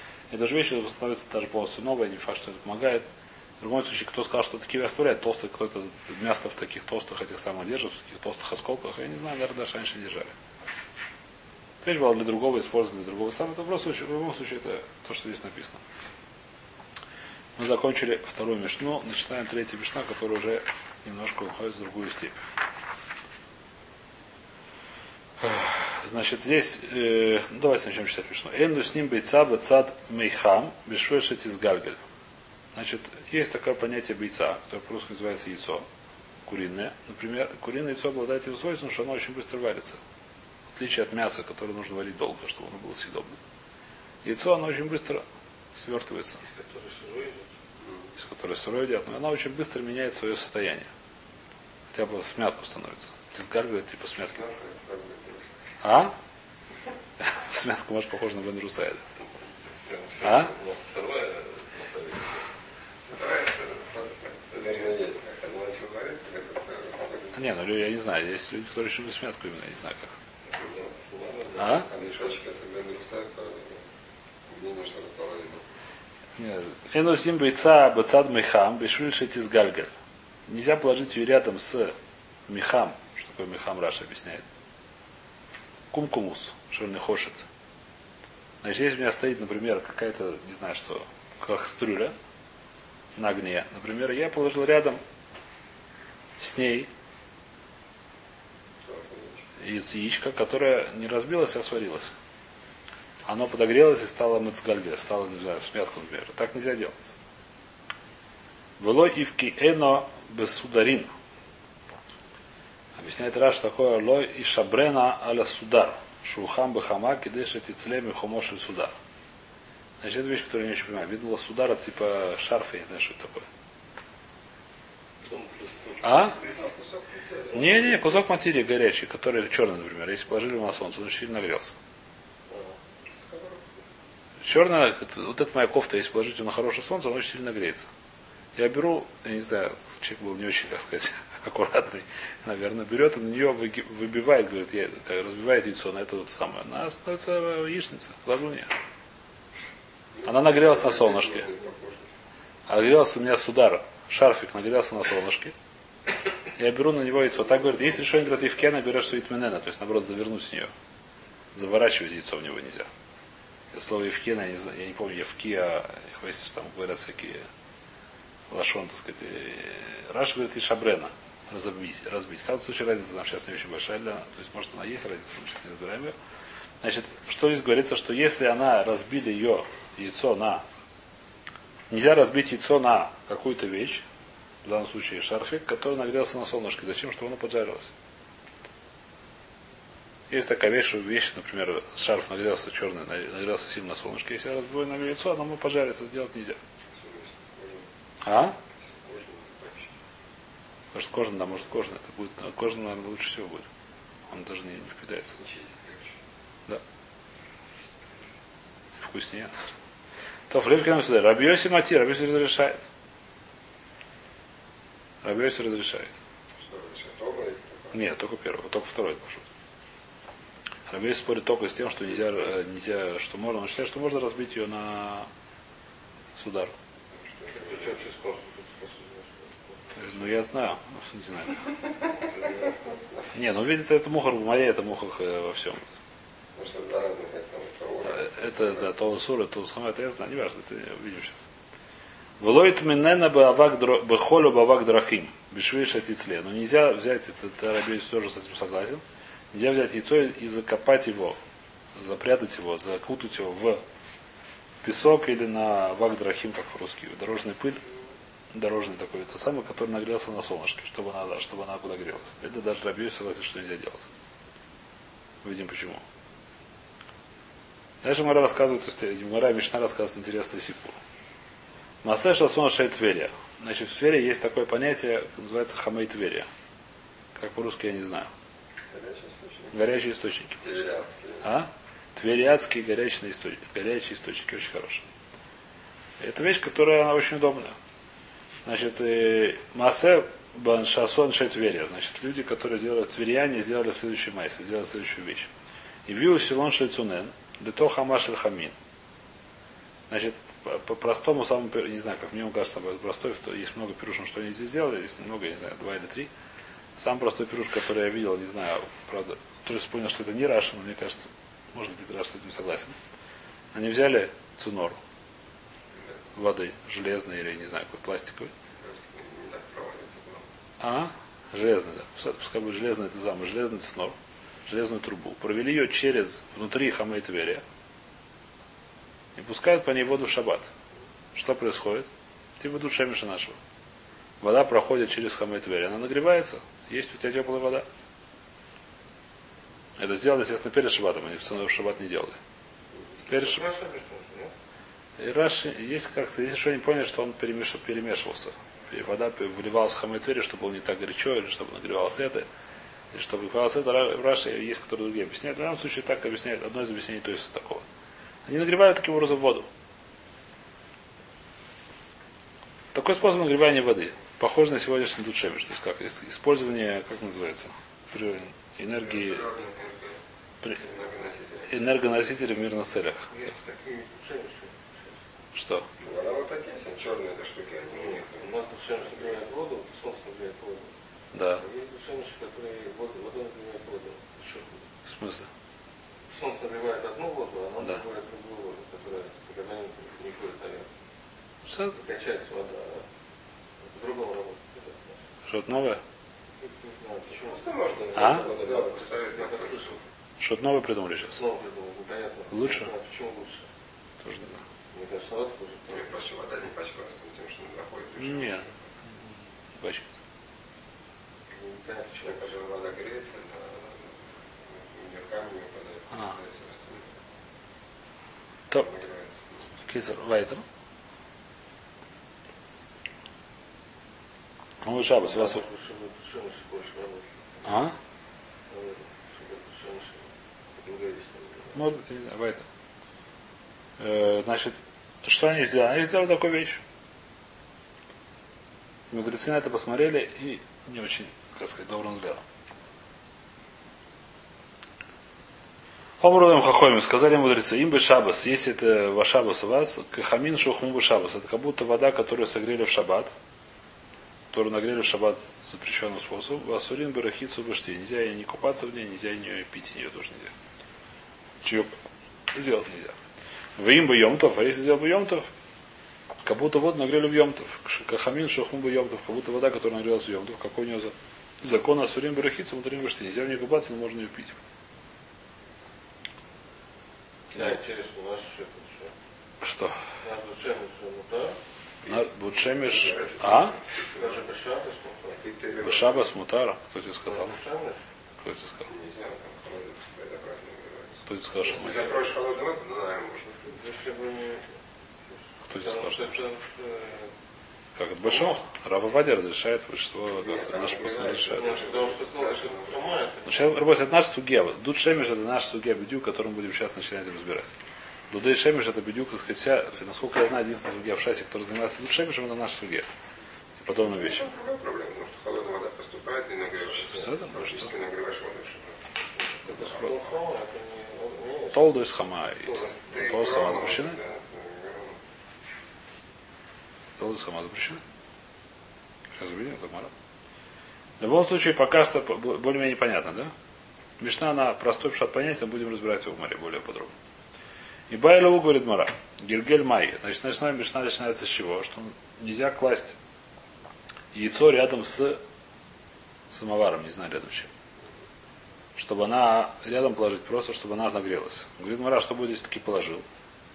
И даже вещи становятся даже полностью новые, не факт, что это помогает. В другом случае, кто сказал, что такие оставляют, толстые, кто-то мясо в таких толстых этих самых держит, в таких толстых осколках, я не знаю, наверное, даже раньше держали. Вещь была для другого, использована для другого. Сам это просто, в любом случае, это то, что здесь написано. Мы закончили вторую мишну, начинаем третью мишна, которая уже немножко уходит в другую степь. Значит, здесь, э, ну, давайте начнем читать мишну. Энду с ним бойца бацад мейхам, бешвешет из гальгаль. Значит, есть такое понятие бойца, которое по-русски называется яйцо. Куриное. Например, куриное яйцо обладает тем свойством, что оно очень быстро варится. В отличие от мяса, которое нужно варить долго, чтобы оно было съедобно. Яйцо, оно очень быстро свертывается. Из которой сырое едят, но она очень быстро меняет свое состояние. Хотя бы в смятку становится. Тизгарга типа смятки. А? В смятку, может, похоже на Бен Русайда. А? А, не, ну я не знаю, есть люди, которые любят смятку именно, я не знаю как. А? А мешочек это Бен Русай, по мнению, что это половина. Энусим бойца бацад мехам, бешвильши тизгальгаль. Нельзя положить ее рядом с мехам. Что такое мехам, Раша объясняет. Кумкумус, не хочет. Значит, если у меня стоит, например, какая-то, не знаю что, кастрюля на огне, например, я положил рядом с ней яичко, которое не разбилось, а сварилось. Оно подогрелось и стало мацгальге, стало, не знаю, смятку, например. Так нельзя делать. Было ивки эно бесударин. Объясняет Раш, что такое лой и шабрена аля судар. Шухам бахама кидеша тицлеми хомошель судар. Значит, это вещь, которую я не очень понимаю. Видно было судар, это типа шарф, я не знаю, что это такое. А? Кусок материи. Не, не, кусок материи горячий, который черный, например. Если положили его на солнце, он очень сильно нагрелся. Черная, вот это моя кофта, если положить ее на хорошее солнце, она очень сильно греется. Я беру, я не знаю, человек был не очень, так сказать, аккуратный, наверное, берет нее выги- выбивает, говорит, я, разбивает яйцо на это вот самое. Она становится яичница, лазунья. Она нагрелась на солнышке. Грелся у меня с удара. Шарфик нагрелся на солнышке. Я беру на него яйцо. Так говорит, если что-нибудь говорит Евкена, говорят, что итменена, то есть наоборот завернуть с нее. Заворачивать яйцо в него нельзя. Это слово Евкена, я не, я не помню, Евкия, если что там говорят всякие лашон, так сказать. э, Раша говорит и шабрена. Разобить, разбить. В каждом случае разница нам сейчас не очень большая для. То есть может она есть разница, мы сейчас не разбираем ее. Значит, что здесь говорится, что если она разбили ее яйцо на Нельзя разбить яйцо на какую-то вещь, в данном случае шарфик, который нагрелся на солнышке. Зачем? Чтобы оно поджарилось. Есть такая вещь, что вещь, например, шарф нагрелся черный, нагрелся сильно на солнышке. Если я разбою на яйцо, оно это делать нельзя. А? Может кожаный, да, может кожаный. Это будет, кожаный, наверное, лучше всего будет. Он даже не, не впитается. Вкуснее. То флевкин сюда. Рабьоси мати, Рабьоси разрешает. Рабьоси разрешает. Что? Нет, только первый, только второй пошел. Рабьоси спорит только с тем, что нельзя, э, нельзя, что можно. Он считает, что можно разбить ее на судар. Ну я знаю, не знаю. Не, ну видите, это мухар в моей, это мухар э, во всем. Это, да, то сура, то самое, это я знаю, не важно, это увидим сейчас. Влоит минена бы авак дро- бы холю бы авак драхим. Бешвиш отицле. Но нельзя взять, это, это Рабейс тоже с этим согласен. Нельзя взять яйцо и закопать его, запрятать его, закутать его в песок или на вак драхим, как по-русски, дорожный пыль, дорожный такой, это самый, который нагрелся на солнышке, чтобы она, чтобы она подогрелась. Это даже Рабейс согласен, что нельзя делать. Увидим почему. Дальше Мара рассказывает, то есть Мара Мишна рассказывает интересный сипур. Масе шасон шей Тверия. Значит, в Твере есть такое понятие, называется хамей Тверия. Как по-русски я не знаю. Горячие источники. А? Твериадские горячие источники. Горячие источники очень хорошие. Это вещь, которая она очень удобная. Значит, и Масе Баншасон Шетверия. Значит, люди, которые делают тверияне, сделали следующий майс, сделали следующую вещь. И виу силон шельцунен, лито хамаш хамин. Значит, по, по простому, самому, не знаю, как мне кажется, самый простой, то есть много пирушин, что они здесь сделали, есть много, я не знаю, два или три. Самый простой пируш, который я видел, не знаю, правда, есть понял, что это не Раша, но мне кажется, может быть, Раша с этим согласен. Они взяли цунор воды, железный или, не знаю, какой нам. а, железный, да. Пускай- будет железный это зам, железный цинор, железную трубу. Провели ее через внутри хамей Тверия и пускают по ней воду в шаббат. Что происходит? Типа тут шемиша нашего. Вода проходит через хамей Тверия, она нагревается, есть у тебя теплая вода. Это сделали, естественно, перед шаббатом, они в шаббат не делали. Перед шаббатом. И Раши, есть как-то, если что, они поняли, что он перемеш- перемешивался. И вода выливалась в хамайтвери, чтобы было не так горячо, или чтобы нагревалось это. И чтобы нагревалось это, Раши есть, которые другие объясняют. В данном случае так объясняет одно из объяснений, то есть такого. Они нагревают таким образом воду. Такой способ нагревания воды. Похож на сегодняшний душевиш. То есть как ис- использование, как называется, энергии, Энергоносители. в мирных целях. Есть такие пшеничные. Что? Она вот такие, черные эти штуки, они у них. У нас пшеница нагревает воду, солнце нагревает воду. Да. А есть пшеницы, которые воду, вода нагревает воду. В смысле? Солнце нагревает одну воду, а оно Да. нагревает другую воду, которая никогда не, ходит наверх. Что, Кончается вода, а по-другому работает. Это, что-то новое? А? на. Что-то новое придумали сейчас? Придумал, непонятно. Лучше? Не знаю, почему лучше. Тоже не знаю. Мне кажется, вот хуже. Мне проще вода не пачкалась тем, что не доходит. Нет. Бачится. Непонятно, почему. Так, когда вода греется, мир камни выпадает. А. То, нагревается. Кизер, Вайтер. Ну, Шабас, работала. А? Может быть, не знаю, Вайтер. Э, Значит, что они сделали? Они сделали такую вещь. Мудрецы на это посмотрели и не очень, как сказать, добрым взглядом. Омрудам хахоми, сказали мудрецы, им бы шабас, если это вашабас у вас, кахамин шухму бы шабас, это как будто вода, которую согрели в шаббат, которую нагрели в шаббат запрещенным способом, васурин бы рахицу башти, нельзя ей не купаться в ней, нельзя нее пить, ее тоже нельзя. Чего сделать нельзя. В им бы йомтов, а если сделал бы йомтов, как будто воду нагрели в йомтов. Кахамин шухму бы йомтов, как будто вода, которая нагрелась в йомтов, какой у нее за... закон асурин бы рахицу, мутарин башти, нельзя в ней купаться, но можно ее пить. Да, интересно, наш это что? Что? Наш душевный мута, На- Бутшемиш. А? Бешаба смутара. Кто тебе сказал? Кто тебе сказал? Кто тебе сказал, что воду, ну. Кто тебе сказал, что э, Как это большого? Рава Вадя разрешает, большинство сама это... Ну, сейчас, работает, наш сугея. Дуд Шемиш это наш сугея бедюк, которым будем сейчас начинать разбирать. Дудей Шемиш это бедюк, так сказать, вся, насколько я знаю, единственный сугея в шасе, который занимается Дуд Шемишем, это наш сугея. И подобные вещи. Там другая проблема, потому что холодная вода поступает и нагреваешь. Все это, ну, Фактически что? не- Толду из хама. Да и Толду из хама запрещены? ну, Толду из хама запрещены? Сейчас увидим, это Мара. В любом случае, пока что более-менее понятно, да? Мишна на простой пшат понятием, будем разбирать его в Маре более подробно. И Байлову говорит Мара. Гильгель Май. Значит, начинаем, Мишна начинается с чего? Что нельзя класть яйцо рядом с самоваром, не знаю рядом с чем. Чтобы она рядом положить, просто чтобы она нагрелась. Говорит Мара, что будет, если таки положил?